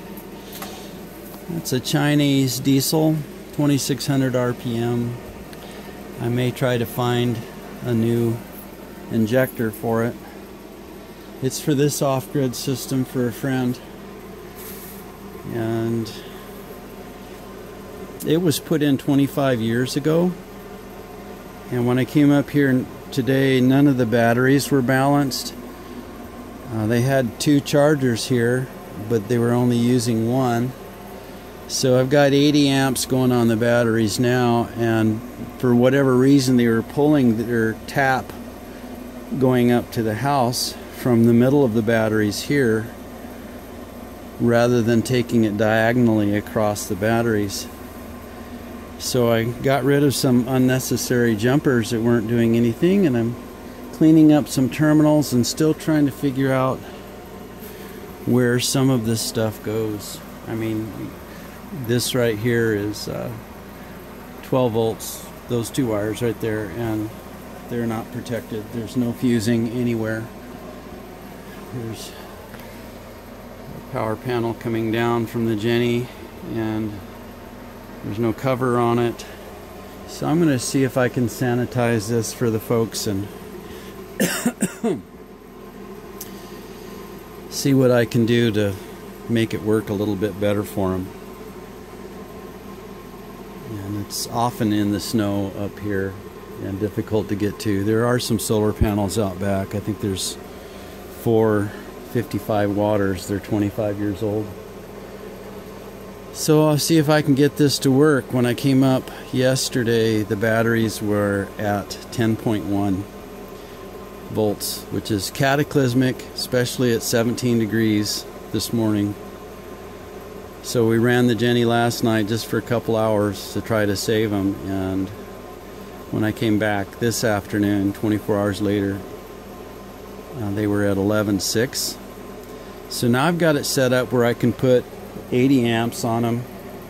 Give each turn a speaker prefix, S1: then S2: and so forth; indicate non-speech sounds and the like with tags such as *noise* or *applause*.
S1: That's a Chinese diesel, 2600 RPM. I may try to find a new injector for it. It's for this off-grid system for a friend. And it was put in 25 years ago. And when I came up here today, none of the batteries were balanced. Uh, they had two chargers here, but they were only using one. So I've got 80 amps going on the batteries now, and for whatever reason, they were pulling their tap going up to the house from the middle of the batteries here rather than taking it diagonally across the batteries. So I got rid of some unnecessary jumpers that weren't doing anything and I'm cleaning up some terminals and still trying to figure out where some of this stuff goes. I mean, this right here is uh, 12 volts, those two wires right there, and they're not protected. There's no fusing anywhere. There's a power panel coming down from the Jenny and there's no cover on it. So I'm going to see if I can sanitize this for the folks and *coughs* see what I can do to make it work a little bit better for them. And it's often in the snow up here and difficult to get to. There are some solar panels out back. I think there's four 55 watters. They're 25 years old. So I'll see if I can get this to work. When I came up yesterday, the batteries were at 10.1 volts, which is cataclysmic, especially at 17 degrees this morning. So we ran the Jenny last night just for a couple hours to try to save them. And when I came back this afternoon, 24 hours later, uh, they were at 11.6. So now I've got it set up where I can put 80 amps on them